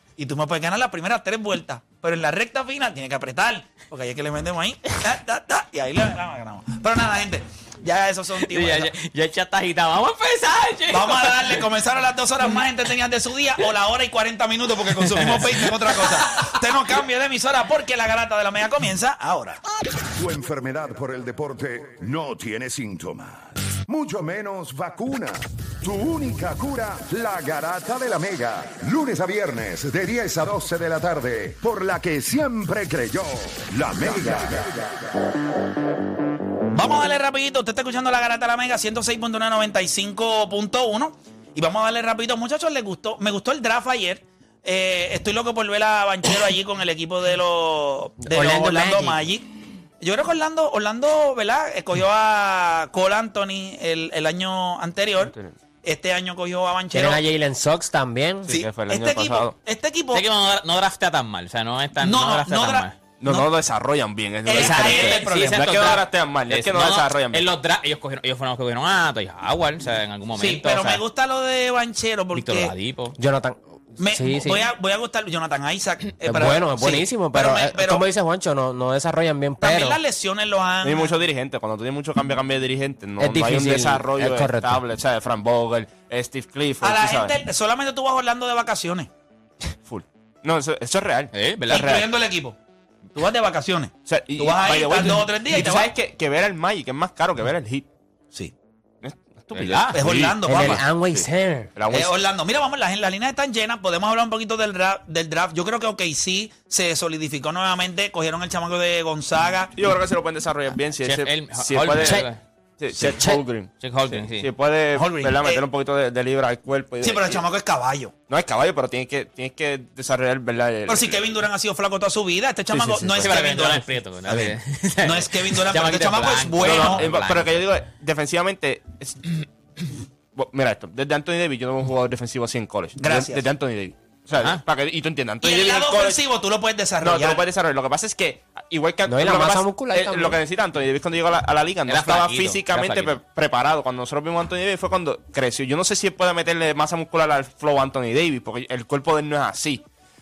Y tú me puedes ganar las primeras tres vueltas. Pero en la recta final tienes que apretar. Porque ahí es que le metemos ahí. ta, ta, ta, y ahí le ganamos, ganamos. Pero nada, gente. Ya esos son Sí, tipos. ya, esos- ya, ya el chat está agitado. Vamos a empezar, chicos. Vamos a darle comenzaron las dos horas más entretenidas de su día o la hora y 40 minutos porque consumimos Facebook en otra cosa. Usted no cambie de emisora porque la garata de la media comienza ahora. Tu enfermedad por el deporte no tiene síntomas, mucho menos vacuna. Tu única cura, la garata de la mega. Lunes a viernes de 10 a 12 de la tarde, por la que siempre creyó, la mega. Vamos a darle rapidito. Usted está escuchando la garata de la mega 106.195.1 y vamos a darle rapidito. Muchachos, les gustó. Me gustó el draft ayer. Eh, estoy loco por ver a Banchero allí con el equipo de los de los Orlando Orlando Magic. Magic. Yo creo que Orlando, Orlando, ¿verdad? Escogió a Cole Anthony el, el año anterior. Este año cogió a Banchero. Tienen a Jalen Sox también. Sí, que fue el año este, equipo, pasado. este equipo. Sé que no, no draftea tan mal. O sea, no es tan, No, no, no, draftea no tan dra- mal. No, No. no lo desarrollan bien. ese es Esa el es probleo. el problema. No es exacto, que no dra- draftean mal, es que no desarrollan bien. En los draft, ellos, cogieron, ellos fueron los que cogieron a Toy Howard, o sea, en algún momento. sí, pero o sea, me gusta lo de Banchero Víctor porque. Oladipo. Jonathan. Me, sí, sí. Voy, a, voy a gustar Jonathan Isaac. eh, es para- bueno, es sí, buenísimo, pero, me- eh, como dice Juancho, no, no desarrollan bien, también pero las lesiones lo han. No hay muchos dirigentes. Cuando tú tienes mucho cambio, cambio de dirigente, no, Es no hay un difícil, desarrollo es correcto. estable. O sea, Frank Vogel, eh, Steve Clifford, a la tú sabes, gente solamente tú vas Orlando de vacaciones, full. No, eso, eso es real. Eh, ¿verdad? incluyendo el equipo. Tú vas de vacaciones. O sea, y, Tú vas y- ahí, by the way, estás dos o tres días y Y tú te sabes vas. que, que ver al Magic es más caro que ver al Hit. Sí. Estúpido. ¿Verdad? Es Orlando, en el papá. Amway Center. La Eh, West- Orlando, mira, vamos, las, las líneas están llenas. Podemos hablar un poquito del draft. Del draft. Yo creo que OKC se solidificó nuevamente. Cogieron el chamaco de Gonzaga. Yo creo que se lo pueden desarrollar bien si Chef ese- Elm- si Holmgren, puede. ¿verdad? Sí, Chet Chet- Holmgren. Chet Holmgren, sí. Si puede Holmgren. ¿verdad? Eh, meter un poquito de, de libra al cuerpo. y de- Sí, pero el y- chamaco es caballo. No es caballo, pero tienes que, tienes que desarrollar, ¿verdad? El- Pero si Kevin Durant ha sido flaco toda su vida, este chamaco sí, no sí, es Sí, pero Kevin Kevin Durant Durant. es prieto, ¿no? Está bien. No es Kevin Durant, Chamaquito porque el chamaco es blanco. bueno. No, no, es eh, pero blanco. que yo digo, eh, defensivamente. es- Bo- Mira esto, desde Anthony Davis yo no veo un jugador defensivo así en college. Desde- Gracias. Desde, Anthony Davis. O sea, Ajá. para que, y tú entiendas, Anthony Y el Davis en lado college- ofensivo tú lo puedes No, desarrollar. te lo puedes desarrollar. Lo que pasa es que, igual que No, y la lo que masa pasa- eh, muscular también. Lo que necesita Anthony Davis cuando llegó a la, a la liga, no Era estaba flaquito, físicamente era flaquito. pre- preparado. Cuando nosotros vimos a Anthony Davis fue cuando creció. Yo no sé si él puede meterle masa muscular al flow a Anthony Davis, porque el cuerpo de él no es así.